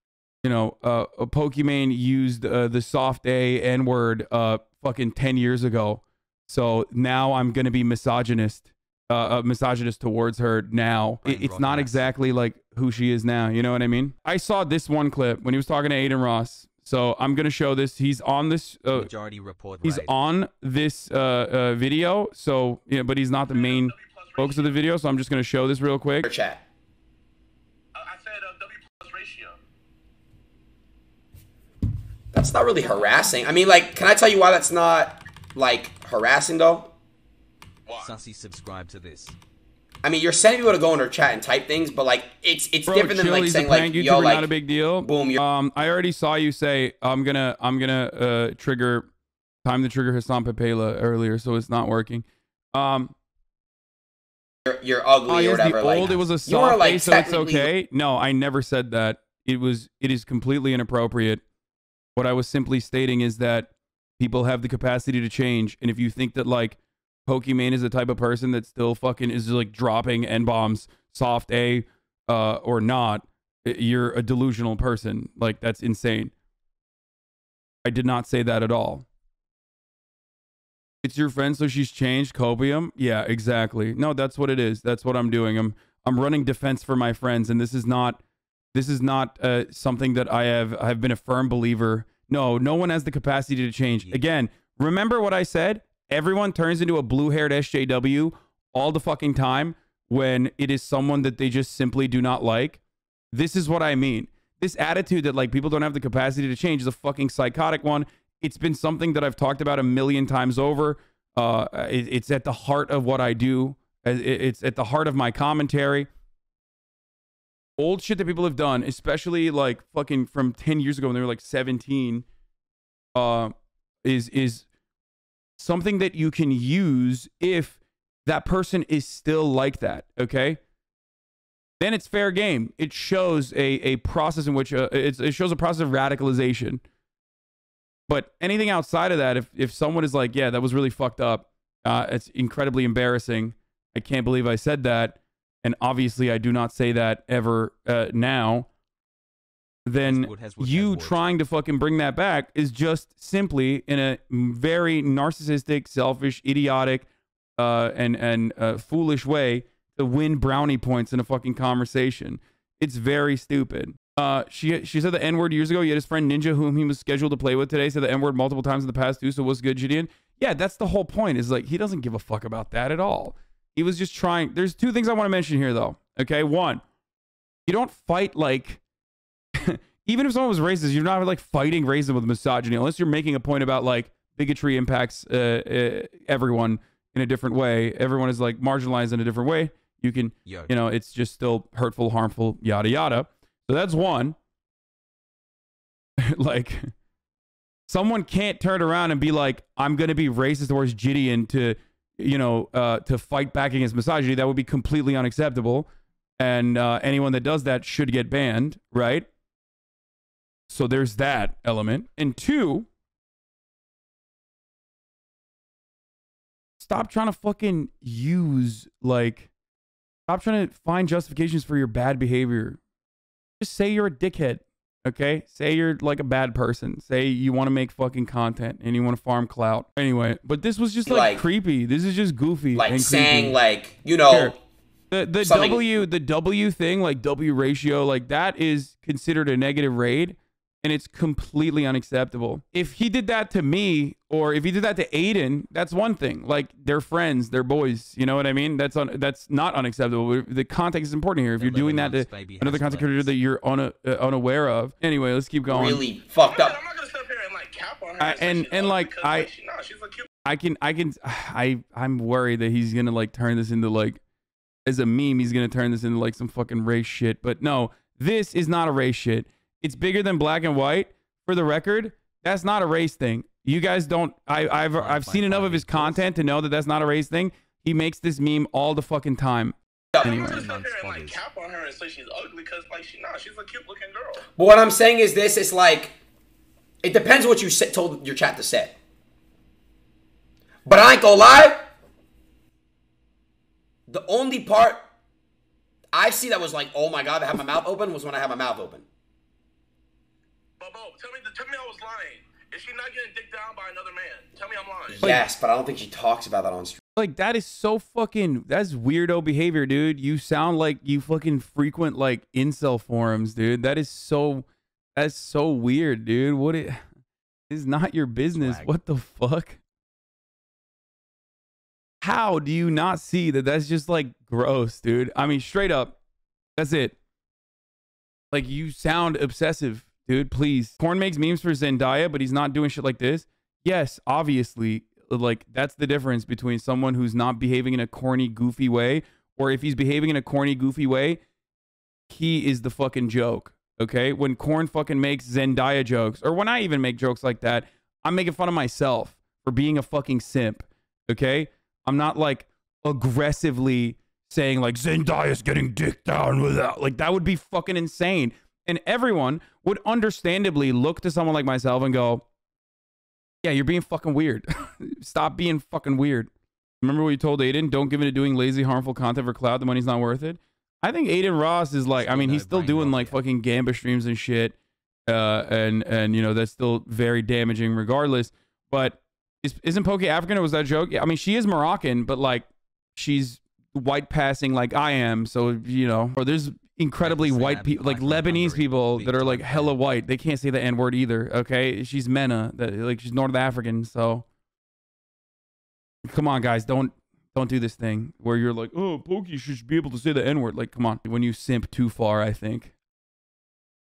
you know, uh, a Pokimane used uh, the soft A N word uh fucking 10 years ago. So now I'm gonna be misogynist uh, a misogynist towards her now. It- it's not Rothmass. exactly like who she is now. You know what I mean? I saw this one clip when he was talking to Adin Ross. So I'm gonna show this. He's on this. Uh, Majority report he's right. on this uh, uh, video. So yeah, but he's not the main focus of the video. So I'm just gonna show this real quick. chat. I said uh, W plus ratio. That's not really harassing. I mean, like, can I tell you why that's not like harassing though? Sussy subscribe to this. I mean, you're sending people to go in her chat and type things, but like, it's it's Bro, different than like saying like, prank yo, like, not a big deal. boom, you're- Um, I already saw you say I'm gonna I'm gonna uh trigger time to trigger Hasan Pepela earlier, so it's not working. Um, you're, you're ugly oh or yes, whatever. the like, old it was a you are, soft like, face, so it's okay. No, I never said that. It was it is completely inappropriate. What I was simply stating is that people have the capacity to change, and if you think that like Pokimane is the type of person that still fucking is like dropping n bombs, soft A, uh, or not, you're a delusional person. Like that's insane. I did not say that at all. It's your friend, so she's changed. Copium, yeah, exactly. No, that's what it is. That's what I'm doing. I'm I'm running defense for my friends, and this is not this is not uh, something that I have I have been a firm believer. No, no one has the capacity to change. Again, remember what I said. Everyone turns into a blue-haired SJW all the fucking time when it is someone that they just simply do not like. This is what I mean. This attitude that like people don't have the capacity to change is a fucking psychotic one. It's been something that I've talked about a million times over. Uh, it- it's at the heart of what I do. Uh, it- It's at the heart of my commentary. Old shit that people have done, especially like fucking from ten years ago when they were like seventeen, uh, is is something that you can use if that person is still like that. Okay then it's fair game. It shows a, a process in which uh, it shows a process of radicalization. But anything outside of that, if if someone is like, yeah, that was really fucked up, uh, it's incredibly embarrassing. I can't believe I said that, and obviously I do not say that ever uh, now. Then Heswood, Heswood, you trying to fucking bring that back is just simply in a very narcissistic, selfish, idiotic, uh, and and uh, foolish way to win brownie points in a fucking conversation. It's very stupid. Uh, she she said the N word years ago. Yet his friend Ninja, whom he was scheduled to play with today, said the N word multiple times in the past too. So what's good, JiDion? Yeah, that's the whole point. Is like he doesn't give a fuck about that at all. He was just trying. There's two things I want to mention here, though. Okay, one, you don't fight like. even if someone was racist, you're not like fighting racism with misogyny, unless you're making a point about like bigotry impacts uh, uh, everyone in a different way. Everyone is like marginalized in a different way. You can, Yo. you know, it's just still hurtful, harmful, yada yada. So that's one. like, someone can't turn around and be like, "I'm going to be racist towards JiDion to, you know, uh, to fight back against misogyny." That would be completely unacceptable, and uh, anyone that does that should get banned, right? So there's that element, and two. Stop trying to fucking use like Stop trying to find justifications for your bad behavior. Just say you're a dickhead. Okay? Say you're like a bad person. Say you want to make fucking content and you want to farm clout. Anyway, but this was just like, Like- creepy. This is just goofy. like and saying creepy. like, you know, Here. the the something- W the W thing, like W ratio, like that is considered a negative raid and it's completely unacceptable. If he did that to me or if he did that to Adin, that's one thing. Like they're friends, they're boys. You know what I mean? That's un- that's not unacceptable. The context is important here. If you're doing that to baby, another has content creator that you're una- uh, unaware of. Anyway, let's keep going. really fucked up. I'm not gonna sit here and like cap on her. I- say and- and, like, because, I- she, no, she's a cute. I can I can I I'm worried that he's gonna like turn this into like as a meme, he's gonna turn this into like some fucking race shit. But no, this is not a race shit. It's bigger than black and white. For the record, that's not a race thing. You guys don't. I, I've I've seen enough of his content to know that that's not a race thing. He makes this meme all the fucking time. Anyway. not gonna sit up here and like cap on her and say she's ugly because like she, nah, she's a cute looking girl. But what I'm saying is this: it's like it depends what you sa- told your chat to say. But I ain't gonna lie. The only part I see that was like, oh my god, I have my mouth open was when I had my mouth open. Bobo, tell me, tell me I was lying. Is she not getting dicked down by another man? Tell me I'm lying. Yes, but I don't think she talks about that on stream. Like that is so fucking that's weirdo behavior, dude. You sound like you fucking frequent like incel forums, dude. That is so that's so weird, dude. What it is not your business. Swag. What the fuck? How do you not see that that's just like gross, dude? I mean, straight up. That's it. Like you sound obsessive, dude. Please. Corn makes memes for Zendaya, but he's not doing shit like this. Yes, obviously. Like that's the difference between someone who's not behaving in a corny, goofy way, or if he's behaving in a corny, goofy way, he is the fucking joke. Okay? When Corn fucking makes Zendaya jokes, or when I even make jokes like that, I'm making fun of myself for being a fucking simp. Okay? I'm not like aggressively saying like Zendaya's getting dick down without like that would be fucking insane. And everyone would understandably look to someone like myself and go, Yeah, you're being fucking weird. Stop being fucking weird. Remember what you told Adin? Don't give into doing lazy, harmful content for cloud. The money's not worth it. I think Adin Ross is like, I mean, he's still doing like fucking Gamba streams and shit. Uh, and and you know that's still very damaging regardless. But is, isn't Poke African or was that a joke? Yeah, I mean she is Moroccan, but like she's white passing like I am. So you know, or there's incredibly white people, like Lebanese people that are like hella white. They can't say the N word either. Okay, she's Mena, that like she's North African. So come on, guys, don't don't do this thing where you're like, oh, Pokey should be able to say the N word. Like, come on, when you simp too far, I think.